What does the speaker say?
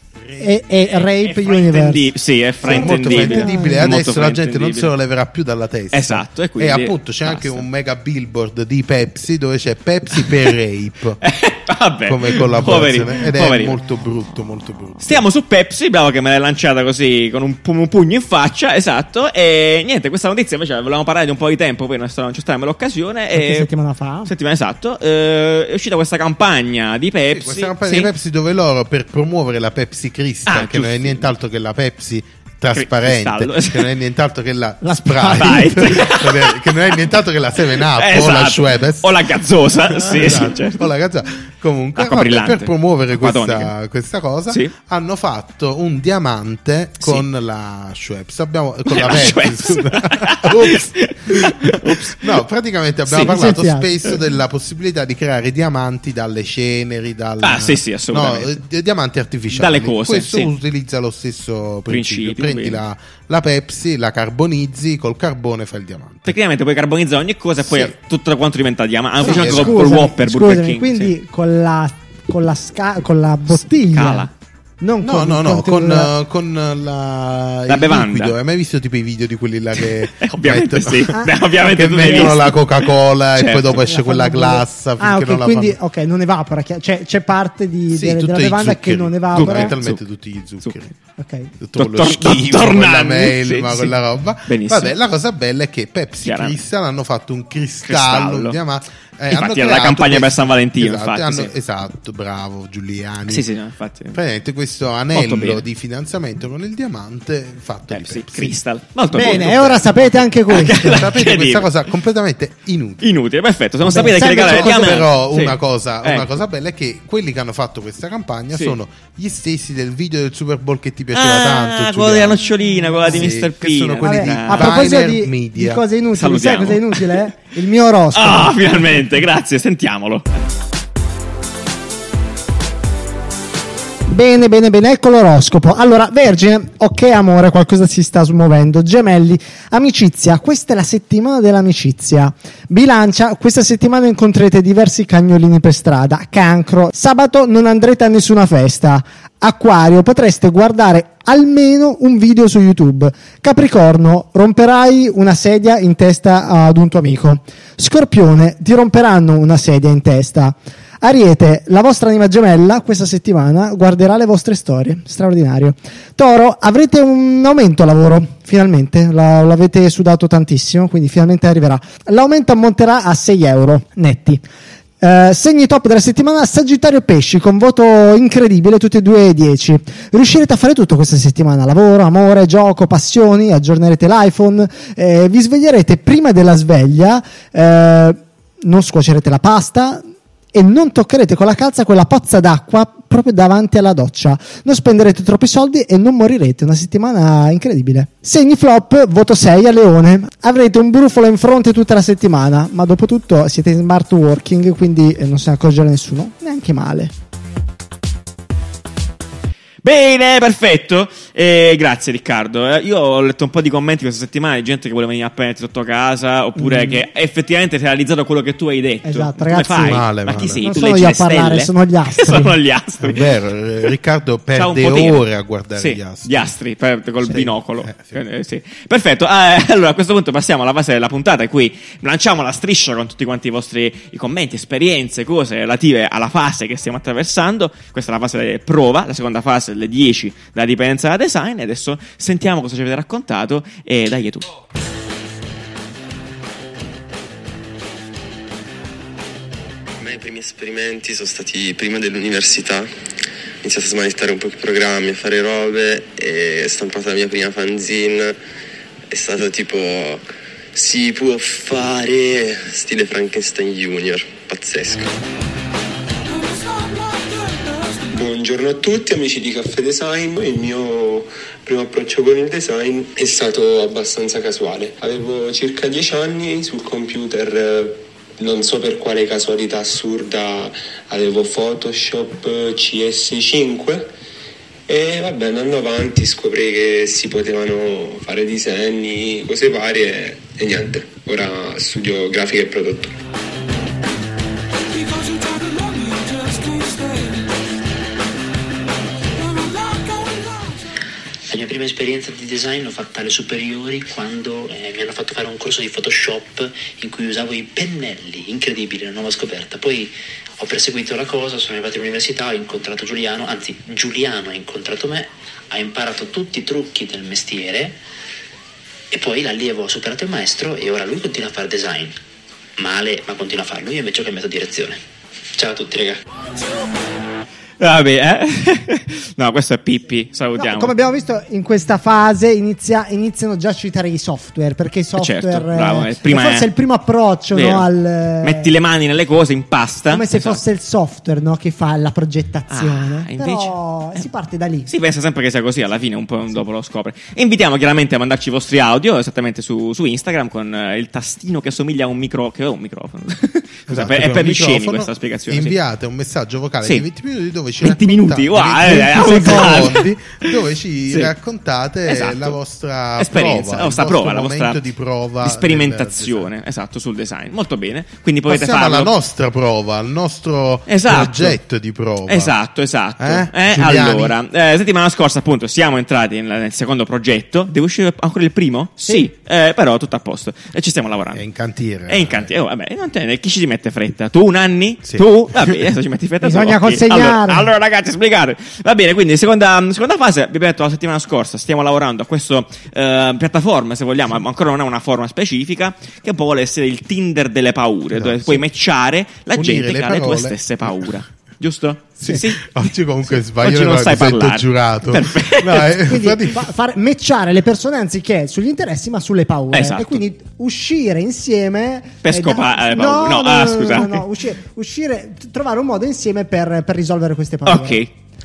e, e È Rape Universe. fraintendib- Sì, è è molto fraintendibile. fraintendibile. Molto Adesso la gente non se lo fraintendibile. leverà più dalla testa. Esatto, e quindi appunto c'è anche basta. un mega billboard di Pepsi dove c'è Pepsi per Rape Eh, Vabbè, come collaborazione. poverino, Ed è poverino. molto brutto, molto brutto. Stiamo su Pepsi, bravo che me l'hai lanciata così con un, pu- un pugno in faccia, esatto. E niente, questa notizia invece la volevamo parlare di un po' di tempo, poi non, sta- non c'è stata l'occasione. Qualche E... settimana fa. Settimana esatto. eh, è uscita questa campagna di Pepsi. Sì, questa campagna sì. di Pepsi dove loro per promuovere la Pepsi Crystal, Ah, che non è giusto. nient'altro che la Pepsi trasparente, cristallo. che non è nient'altro che la, La Sprite, Sprite. Vabbè, che non è nient'altro che la 7-Up Ah, o la Esatto. Schweppes. O la gazzosa, sì, Esatto. sì, certo. Con la cazza- Comunque, Acqua vabbè, brillante. per promuovere Acqua questa, tonica. questa cosa, Sì. hanno fatto un diamante Sì. con la Schweppes. Abbiamo, con La la, Pepsi, Schweppes. scusa. Ups. No, praticamente abbiamo Sì. parlato Essenziale. spesso della possibilità di creare diamanti dalle ceneri, dalle, Ah, sì, sì, assolutamente. no, eh, diamanti artificiali. Dalle cose, Questo sì. utilizza lo stesso principio. Principio, Prendi quindi. la, la Pepsi, la carbonizzi, col carbone fai il diamante. Tecnicamente puoi carbonizzare ogni cosa e poi Sì. tutto quanto diventa diamante. Hanno Sì, fatto anche esatto. col- col Scusami, Whopper, Burger scusami, King. quindi sì. con la con la, sca- con la bottiglia. Scala. Non No, con, no, no, con, la- eh, con la, La il bevanda. liquido. Hai mai visto tipo i video di quelli là che Eh, ovviamente mettono, sì. Beh, ovviamente che tu l'hai mettono visto. Ah. la Coca-Cola e Certo. poi dopo esce la quella fanno bollire. glassa finché Ah, ok, non la quindi fanno. ok, non evapora, chi- cioè, c'è parte di, Sì, della- tutti della i bevanda che zuccheri. non evapora. Zuccheri. Fondamentalmente tutti gli zuccheri. Ok. Tutto quello Dottor- schifo, Dottor quella Nanni, melma, sì, sì. quella roba. Benissimo. Vabbè, la cosa bella è che Pepsi Chiaramente. Crystal hanno fatto un cristallo. Cristallo. diamante. Eh, Infatti hanno era la creato campagna per questo- San Valentino, Esatto, infatti, hanno- sì. esatto, bravo Giuliani. Sì, sì, no, infatti. Praticamente questo Molto anello bene. di finanziamento con il diamante fatto Pepsi, di Pepsi. Crystal. Molto Bene, bene. e ora sapete anche questo. Che Sapete dire? questa cosa completamente inutile. Inutile, perfetto. Se non Beh, sapete che sempre regalare c'è diamante. Però Sì. una, cosa, una Ecco. cosa bella è che quelli che hanno fatto questa campagna Sì. sono gli stessi del video del Super Bowl che ti piaceva Ah, tanto. quella della Giuliano. nocciolina, quella di Eh. Sì, Mr. che P. sono quelli Vabbè, di a proposito Diner di, di Media. cose inutili, Salutiamo. sai cosa è inutile? Il mio oroscopo. Ah, finalmente, grazie, sentiamolo. Bene, bene, bene, ecco l'oroscopo. Allora, Vergine, ok amore, qualcosa si sta smuovendo. Gemelli, amicizia, questa è la settimana dell'amicizia. Bilancia, questa settimana incontrerete diversi cagnolini per strada. Cancro, sabato non andrete a nessuna festa. Acquario, potreste guardare almeno un video su YouTube. Capricorno, romperai una sedia in testa ad un tuo amico. Scorpione, ti romperanno una sedia in testa. Ariete, la vostra anima gemella questa settimana guarderà le vostre storie, straordinario. Toro, avrete un aumento al lavoro, finalmente, La- l'avete sudato tantissimo, quindi finalmente arriverà. L'aumento ammonterà a 6 euro netti. Eh, segni top della settimana Sagittario e Pesci con voto incredibile tutti e due e 10 riuscirete a fare tutto questa settimana lavoro, amore, gioco, passioni aggiornerete l'iPhone eh, vi sveglierete prima della sveglia eh, non scuocerete la pasta e non toccherete con la calza quella pozza d'acqua proprio davanti alla doccia. Non spenderete troppi soldi e non morirete. Una settimana incredibile. Segni flop, voto 6 a Leone. Avrete un brufolo in fronte tutta la settimana, ma dopo tutto siete in smart working, quindi eh, non se ne accorgerà nessuno. Neanche male. Bene, perfetto. Eh, grazie Riccardo. Eh, io ho letto un po' di commenti questa settimana di gente che vuole venire a prenderti sotto casa oppure che effettivamente si è realizzato quello che tu hai detto. Mm-hmm. Esatto, Come ragazzi, fai? Male, Ma chi male. sei? Non tu sono leggi io a le parlare, stelle? sono gli astri. sono gli È astri. vero, eh, Riccardo C'ha un perde potere. ore a guardare Sì, gli astri. per- col Sì. binocolo. Eh, sì. Eh, sì. Perfetto, eh, allora a questo punto passiamo alla fase della puntata in cui lanciamo la striscia con tutti quanti i vostri i commenti, esperienze, cose relative alla fase che stiamo attraversando. Questa è la fase de- prova, la seconda fase, le 10 della dipendenza da design. E adesso sentiamo cosa ci avete raccontato e dai tu. A me i primi esperimenti sono stati prima dell'università. Ho iniziato a smanettare un po' i programmi, a fare robe e ho stampato la mia prima fanzine. È stato tipo si può fare stile Frankenstein Junior, pazzesco. Buongiorno a tutti amici di Caffè Design, il mio primo approccio con il design è stato abbastanza casuale. Avevo circa 10 anni sul computer, eh, non so per quale casualità assurda, avevo Photoshop eh, CS5 e vabbè andando avanti scoprì che si potevano fare disegni, cose varie e niente, ora studio grafica e prodotto. La mia prima esperienza di design l'ho fatta alle superiori quando eh, mi hanno fatto fare un corso di Photoshop in cui usavo i pennelli, incredibile, una nuova scoperta. Poi ho perseguito la cosa, sono arrivato all'università, ho incontrato Giuliano, anzi Giuliano ha incontrato me, ha imparato tutti i trucchi del mestiere e poi l'allievo ha superato il maestro e ora lui continua a fare design. Male, ma continua a farlo, io invece ho cambiato direzione. Ciao a tutti ragazzi. Vabbè, eh? no, questo è Pippi, salutiamo. No, come abbiamo visto in questa fase inizia- iniziano già a citare i software perché i software Certo, bravo, eh, eh, prima è forse è- il primo approccio Vero. no, al eh, Metti le mani nelle cose, impasta. come se Esatto. fosse il software no, che fa la progettazione Ah, invece- però eh. si parte da lì Si pensa sempre che sia così, alla fine un po' dopo lo scopre. E invitiamo chiaramente a mandarci i vostri audio esattamente su, su Instagram con eh, il tastino che assomiglia a un micro che è un microfono. Scusa, Esatto, per- è abbiamo per un gli scemi microfono, questa spiegazione. sì. Inviate un messaggio vocale Sì. di 20 minuti dove ci 20 raccontate- minuti, wow, di eh, 20 ascoltate. secondi, dove ci Sì. raccontate Esatto. la vostra esperienza, prova, la vostra il vostro prova, la vostra momento di prova di del sperimentazione, esatto, sul design. Molto bene. Quindi potete Passiamo farlo alla nostra prova, al nostro Esatto. progetto di prova. Esatto, esatto. Eh? Eh, Giuliani? allora, eh, settimana scorsa, appunto, siamo entrati nel, nel secondo progetto. Devo uscire ancora il primo? Sì, Eh, però tutto a posto. E ci stiamo lavorando. È in cantiere. È in cantiere, oh, vabbè, non te ne- chi ci mette fretta? Tu, Nanni? Sì. Tu? Vabbè, adesso ci metti fretta. tu, Bisogna ok. consegnare. Allora, allora, ragazzi, spiegate. Va bene, quindi, seconda, seconda fase, abbiamo detto la settimana scorsa, stiamo lavorando a questa piattaforma, se vogliamo, ma ancora non ha una forma specifica, che un po' vuole essere il Tinder delle paure, Esatto, dove sì. puoi matchare la Unire gente le che ha le tue parole. stesse paure. Giusto? Sì. Oggi comunque sbaglio, Oggi non però mi sai sento parlare. giurato. Perfetto. No, eh, quindi infatti- fa- far matchare le persone anziché sugli interessi ma sulle paure Esatto. e quindi uscire insieme Per eh, scopare le paure. No, ah, scusate. no, no, uscire, uscire- t- trovare un modo insieme per, per risolvere queste paure Ok.